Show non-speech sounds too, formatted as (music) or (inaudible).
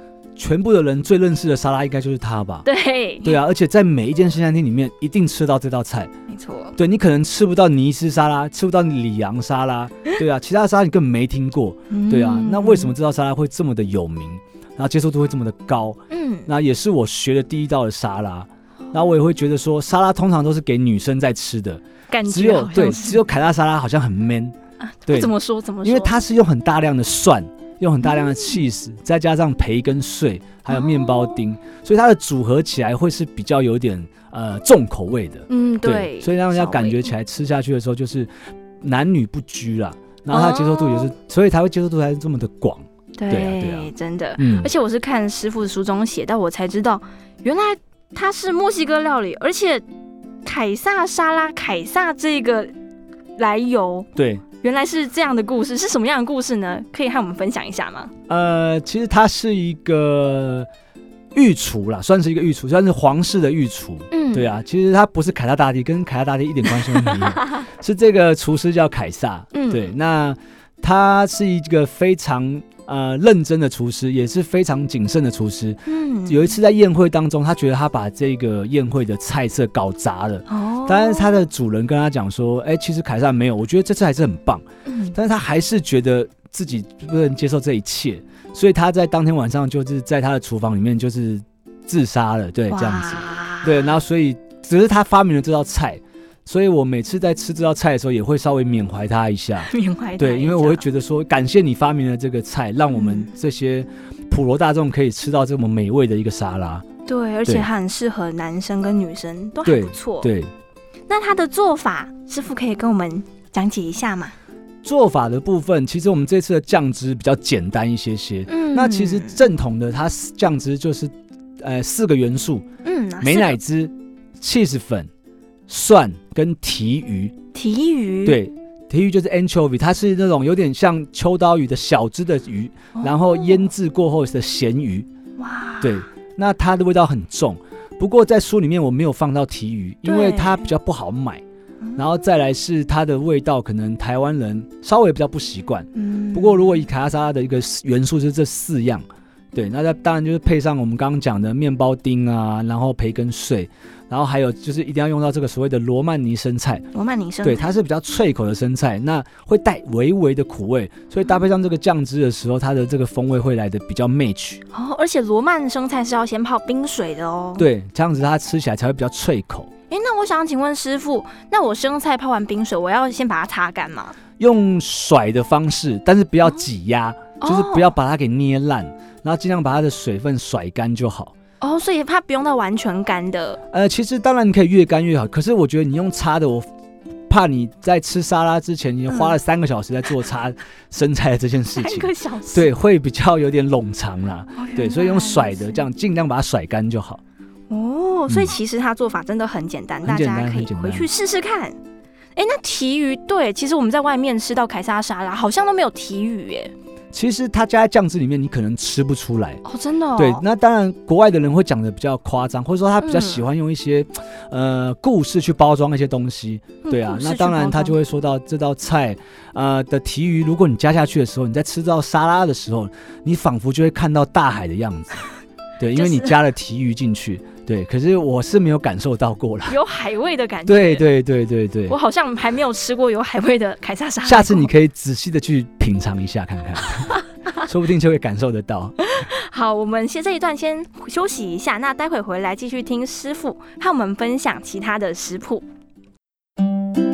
全部的人最认识的沙拉应该就是它吧。对，对啊，而且在每一间西餐厅里面，一定吃到这道菜。没错，对你可能吃不到尼斯沙拉，吃不到里昂沙 (laughs) 拉，对啊，其他沙拉你根本没听过。对啊，嗯那为什么？这道沙拉会这么的有名，然后接受度会这么的高？嗯，那也是我学的第一道的沙拉。然后我也会觉得说，沙拉通常都是给女生在吃的，感觉只有好像对，是只有凯撒沙拉好像很 man，啊对怎么说怎么说？因为它是用很大量的蒜，用很大量的 cheese，、再嗯加上培根碎，还有面包丁，哦所以它的组合起来会是比较有点呃重口味的。嗯，对，所以让人家稍感微觉起来吃下去的时候就是男女不拘啦，然后它的接受度也是，哦所以才会接受度才是这么的广。对对啊对啊真的。嗯而且我是看师傅的书中写到，我才知道原来它是墨西哥料理，而且凯撒沙拉凯撒这个来由对，原来是这样的故事，是什么样的故事呢？可以和我们分享一下吗？呃，其实他是一个御厨啦，算是一个御厨，算是皇室的御厨。嗯对，啊，其实他不是凯撒大帝，跟凯撒大帝一点关系都没有， (laughs) 是这个厨师叫凯撒。嗯对，那他是一个非常呃认真的厨师，也是非常谨慎的厨师。嗯有一次在宴会当中，他觉得他把这个宴会的菜色搞砸了。哦，但是他的主人跟他讲说：“哎、其实凯撒没有，我觉得这次还是很棒。”嗯但是他还是觉得自己不能接受这一切，所以他在当天晚上就是在他的厨房里面就是自杀了，对，这样子，哇对，然后所以只是他发明了这道菜，所以我每次在吃这道菜的时候也会稍微缅怀他一下，缅怀对，因为我会觉得得说感谢你发明了这个菜，让我们嗯这些普罗大众可以吃到这么美味的一个沙拉，对，而且对它很适合男生跟女生，都还对不错。，对。那它的做法，师傅可以跟我们讲解一下吗？做法的部分，其实我们这次的酱汁比较简单一些些，嗯那其实正统的它酱汁就是，呃，四个元素，嗯，哪美四个乃滋、cheese 粉、蒜跟提鱼。提鱼，对，提鱼就是 anchovy，它是那种有点像秋刀鱼的小只的鱼，哦，啊然后腌制过后的咸鱼。哇，对，那它的味道很重。不过在书里面我没有放到提鱼，因为对它比较不好买。嗯然后再来是它的味道，可能台湾人稍微比较不习惯。嗯不过如果以卡拉沙拉的一个元素就是这四样，对，那它当然就是配上我们刚刚讲的面包丁啊，然后培根碎，然后还有就是一定要用到这个所谓的罗曼尼生菜，罗曼尼生对，它是比较脆口的生菜，那会带微微的苦味，所以搭配上这个酱汁的时候，它的这个风味会来的比较 match，哦，而且罗曼生菜是要先泡冰水的哦。，对，这样子它吃起来才会比较脆口。哎，那我想请问师傅，那我生菜泡完冰水，我要先把它擦干吗？用甩的方式，但是不要挤压，就是哦不要把它给捏烂，然后尽量把它的水分甩干就好。哦哦，所以它不用到完全干的。呃，其实当然你可以越干越好，可是我觉得你用擦的，我怕你在吃沙拉之前，你花了三个小时在做 (laughs) 擦生菜的这件事三情，个小时，对，会比较有点冗长 (laughs) 啦。哦对，所以用甩的，这。原来如样尽量把它甩干就好。此哦，所以嗯其实它做法真的很简单，很大简家单可很以简回单去试试看。哎，那提鱼，对，其实我们在外面吃到凯撒沙拉，好像都没有提鱼耶。其实它加在酱汁里面，你可能吃不出来。哦，真的、哦。对，那当然，国外的人会讲的比较夸张，或者说他比较嗯喜欢用一些，呃，故事去包装一些东西。嗯对啊故，事那去当包然他装就会说到这道菜，呃的提鱼，如果你加下去的时候，你在吃到沙拉的时候，你仿佛就会看到大海的样 (laughs) 子。对，因就为你是加了提鱼进去。对，可是我是没有感受到过啦。有海味的感觉。对，对对对对我，好像还没有吃过有海味的凯撒沙拉。下次你可以仔细的去品尝一下看看。 (laughs) 说不定就会感受得到。好，我们先这一段先休息一下，那待会回来继续听师傅和我们分享其他的食谱。